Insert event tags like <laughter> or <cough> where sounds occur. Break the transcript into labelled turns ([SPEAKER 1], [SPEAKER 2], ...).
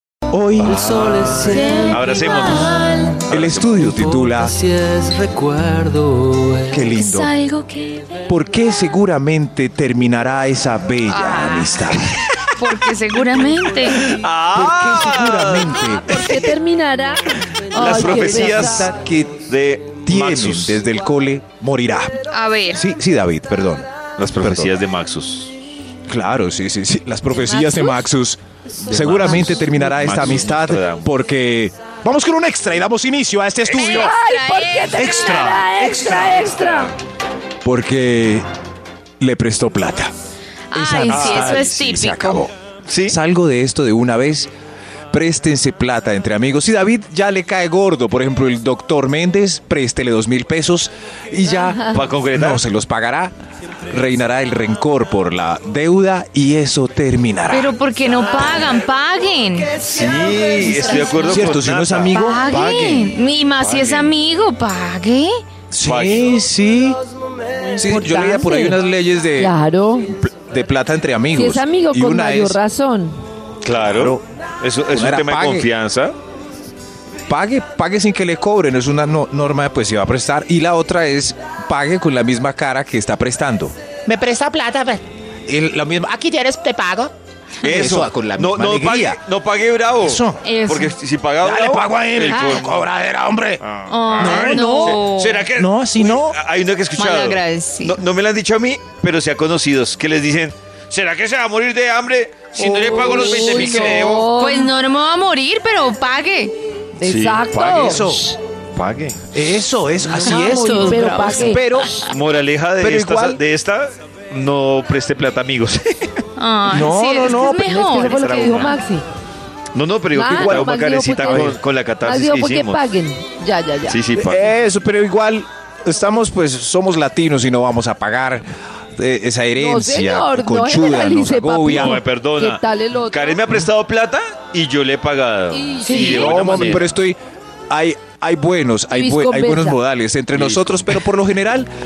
[SPEAKER 1] Hoy
[SPEAKER 2] El sol es el
[SPEAKER 3] Abracemos.
[SPEAKER 2] final,
[SPEAKER 1] el estudio titula
[SPEAKER 2] Si es recuerdo. eh.
[SPEAKER 1] Qué lindo.
[SPEAKER 4] algo que...
[SPEAKER 1] ¿Por qué seguramente terminará esa bella amistad?
[SPEAKER 5] Porque seguramente.
[SPEAKER 1] ¿Por qué seguramente
[SPEAKER 6] ¿Por qué terminará?
[SPEAKER 3] Las
[SPEAKER 6] Ay, qué
[SPEAKER 3] profecías
[SPEAKER 6] pesar.
[SPEAKER 1] que
[SPEAKER 3] de
[SPEAKER 1] tienen
[SPEAKER 3] Maxus.
[SPEAKER 1] desde el cole morirá?
[SPEAKER 5] A ver.
[SPEAKER 1] Sí, sí, David, perdón.
[SPEAKER 3] Las profecías de Maxus.
[SPEAKER 1] Claro, sí, sí, sí. Las profecías de Maxus. Seguramente terminará esta
[SPEAKER 3] Maxus
[SPEAKER 1] amistad
[SPEAKER 3] Nostradamus.
[SPEAKER 1] porque... Vamos con un extra y damos inicio a este estudio.
[SPEAKER 6] Ay, ¿por qué terminará?
[SPEAKER 1] Extra,
[SPEAKER 6] Extra, extra.
[SPEAKER 1] Porque le prestó plata. Esa
[SPEAKER 5] Ay, sí,
[SPEAKER 1] amistad,
[SPEAKER 5] eso es
[SPEAKER 1] sí,
[SPEAKER 5] típico.
[SPEAKER 1] Se acabó.
[SPEAKER 3] Sí.
[SPEAKER 1] Salgo de esto de una vez. Préstense plata entre amigos. Si David ya le cae gordo, por ejemplo, el doctor Méndez, préstele dos mil pesos y
[SPEAKER 5] <laughs>
[SPEAKER 1] ya
[SPEAKER 3] Pa' concretar.
[SPEAKER 1] no se los pagará. Reinará el rencor por la deuda y eso terminará.
[SPEAKER 5] Pero porque no pagan, paguen.
[SPEAKER 3] Sí, estoy de acuerdo
[SPEAKER 1] Cierto,
[SPEAKER 3] con
[SPEAKER 1] si uno es
[SPEAKER 3] Nata.
[SPEAKER 1] amigo,
[SPEAKER 5] Paguen. Y más si es amigo, pague.
[SPEAKER 1] sí,
[SPEAKER 3] Pague.
[SPEAKER 1] sí. Sí, yo leía por ahí unas leyes de,
[SPEAKER 6] Claro.
[SPEAKER 1] de plata entre amigos.
[SPEAKER 6] Si es amigo,
[SPEAKER 1] y
[SPEAKER 6] con
[SPEAKER 1] una
[SPEAKER 6] mayor
[SPEAKER 1] es,
[SPEAKER 6] razón.
[SPEAKER 3] Claro. Eso es
[SPEAKER 1] Una
[SPEAKER 3] un
[SPEAKER 1] era
[SPEAKER 3] tema de
[SPEAKER 1] pague.
[SPEAKER 3] confianza.
[SPEAKER 1] pague, pague sin que le cobren, es una no- norma pues se va a prestar. Y la otra es pague con la misma cara que está prestando.
[SPEAKER 7] Me presta plata, pues. Ah,
[SPEAKER 1] El- la misma,
[SPEAKER 7] Aquí tienes, te pago.
[SPEAKER 1] con la
[SPEAKER 3] no,
[SPEAKER 1] misma
[SPEAKER 3] no
[SPEAKER 1] alegría.
[SPEAKER 3] pague, no pague bravo.
[SPEAKER 1] Eso.
[SPEAKER 5] Eso.
[SPEAKER 3] Porque si paga bravo.
[SPEAKER 5] Ay.
[SPEAKER 1] co- cobradera, hombre.
[SPEAKER 5] Ah,
[SPEAKER 3] Ay,
[SPEAKER 5] no.
[SPEAKER 3] ¿se- ¿Será que.?
[SPEAKER 1] No, si no.
[SPEAKER 3] Hay uno que he escuchado.
[SPEAKER 5] Malagradecido.
[SPEAKER 3] No, no me lo han dicho a mí, pero sí a conocidos que les dicen: ¿Será que se va a morir de hambre si no le pago los 20 mil que le debo?
[SPEAKER 5] Pues no, no me va a morir, pero pague.
[SPEAKER 6] Exacto.
[SPEAKER 1] pague eso.
[SPEAKER 3] Pague.
[SPEAKER 1] Eso es, así
[SPEAKER 6] Ah,
[SPEAKER 1] es.
[SPEAKER 6] muy bien, pero pague.
[SPEAKER 1] Pero
[SPEAKER 3] Moraleja de,
[SPEAKER 1] Pero
[SPEAKER 3] esta,
[SPEAKER 1] igual-
[SPEAKER 3] de esta: no preste plata, amigos. <laughs>
[SPEAKER 5] Ay,
[SPEAKER 1] No,
[SPEAKER 5] sí,
[SPEAKER 1] no,
[SPEAKER 5] es que
[SPEAKER 1] no,
[SPEAKER 5] Es
[SPEAKER 1] pero
[SPEAKER 6] Es que eso
[SPEAKER 5] mejor.
[SPEAKER 6] fue lo
[SPEAKER 3] Extra
[SPEAKER 6] que dijo
[SPEAKER 3] una.
[SPEAKER 6] Maxi.
[SPEAKER 3] No, no, pero yo
[SPEAKER 6] Max,
[SPEAKER 3] que trauma
[SPEAKER 6] Max dijo
[SPEAKER 3] carecita
[SPEAKER 6] porque-
[SPEAKER 3] con, con la
[SPEAKER 6] Max
[SPEAKER 3] catarsis
[SPEAKER 6] dijo
[SPEAKER 3] que
[SPEAKER 6] porque
[SPEAKER 3] hicimos.
[SPEAKER 6] paguen. Ya, ya, Eh, ya.
[SPEAKER 3] Sí, sí, pague.
[SPEAKER 1] eso, pero igual estamos pues somos latinos y no vamos a pagar eh, esa herencia
[SPEAKER 6] señor, no
[SPEAKER 1] conchuda nos
[SPEAKER 6] generalice, papi.
[SPEAKER 1] agobia.
[SPEAKER 3] No, me perdona.
[SPEAKER 6] ¿Qué tal el otro?
[SPEAKER 3] Karen me ha prestado plata y yo le he pagado.
[SPEAKER 6] Y-
[SPEAKER 3] Y de
[SPEAKER 6] Sí,
[SPEAKER 1] No,
[SPEAKER 3] buena
[SPEAKER 1] mami,
[SPEAKER 3] manera.
[SPEAKER 1] pero estoy. Hay, hay buenos, hay,
[SPEAKER 6] Luis
[SPEAKER 1] buen- hay buenos
[SPEAKER 6] Conversa.
[SPEAKER 1] modales entre
[SPEAKER 3] Luis
[SPEAKER 1] nosotros, pero por lo general,